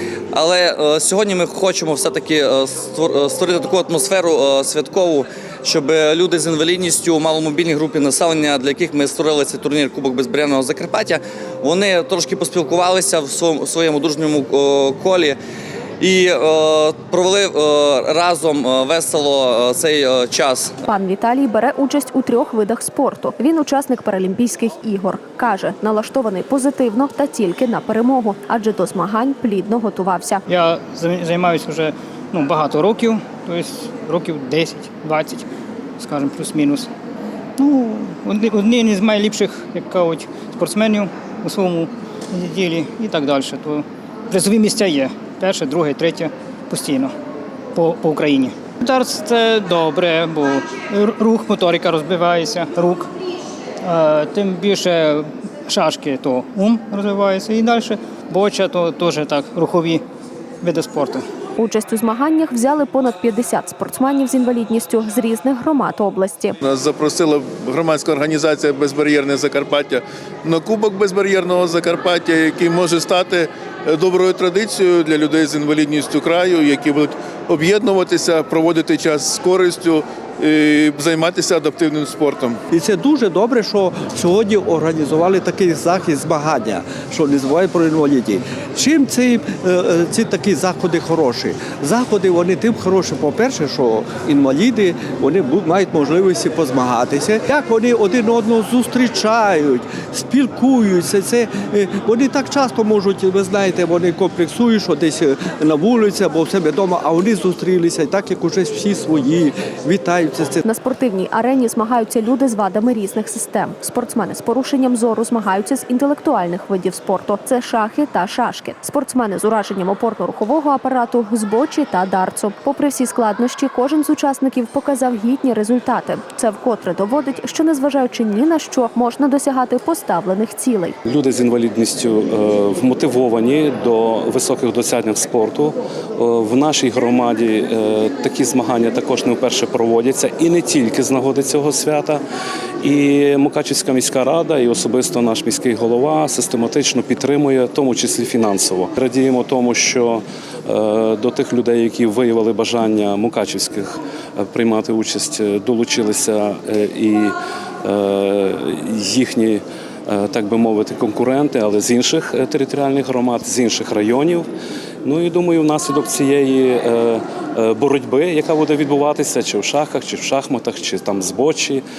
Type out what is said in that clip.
Але сьогодні ми хочемо все-таки е, е, створити таку атмосферу святкову, щоб люди з інвалідністю у маломобільній групі населення, для яких ми створили цей турнір Кубок Безбар'єрного Закарпаття, вони трошки поспілкувалися в своєму- своєму дружньому е, колі і е, провели е, разом е, весело е, цей е, час. Пан Віталій бере участь у трьох видах спорту. Він учасник Паралімпійських ігор. каже, налаштований позитивно та тільки на перемогу, адже до змагань плідно готувався. Я займаюся вже ну, багато років, тобто років 10-20, скажімо, плюс-мінус. Ну, один із найліпших, як кажуть, спортсменів у своєму ділі і так далі. То призові місця є. Перше, друге, третє постійно по, по Україні. Дартс це добре, бо рух, моторика розбивається, рук. Е, Тим більше шашки, то ум розвивається. І далі боча, то теж так, рухові види спорту. Участь у змаганнях взяли понад 50 спортсменів з інвалідністю з різних громад області. Нас запросила громадська організація Безбар'єрне Закарпаття на Кубок Безбар'єрного Закарпаття, який може стати е, доброю традицією для людей з інвалідністю краю, які будуть об'єднуватися, проводити час з користю, займатися адаптивним спортом. І це дуже добре, що сьогодні організували такий захід змагання, що не забувають про інвалідів. Чим ці, е, е, ці такі заходи хороші? Заходи вони тим хороші, по-перше, що інваліди вони мають можливості позмагатися. Як вони один одного зустрічають, спілкуються. Це е, вони так часто можуть, ви знаєте, вони комплексують, що десь на вулиці або в себе вдома, а вони зустрілися, так як уже всі свої, вітаються. На спортивній арені змагаються люди з вадами різних систем. Спортсмени з порушенням зору змагаються з інтелектуальних видів спорту. Це шахи та шашки. Спортсмени з ураженням опорно-рухового апарату, з бочі та дарцу. Попри всі складнощі, кожен з учасників показав гідні результати. Це вкотре доводить, що незважаючи ні на що можна досягати поставлених цілей. Люди з інвалідністю е, вмотивовані до високих досягнень спорту. Е, В нашій громаді е, такі змагання також не вперше проводяться і не тільки з нагоди цього свята. І Мукачівська міська рада, і особисто наш міський голова систематично підтримує, в тому числі фінансово. Радіємо тому, що е, до тих людей, які виявили бажання мукачівських е, приймати участь, е, долучилися і їхні так би мовити, конкуренти, але з інших е, територіальних громад, з інших районів. Ну і думаю, внаслідок цієї е, е, боротьби, яка буде відбуватися, чи в шахах, чи в шахматах, чи там збочі,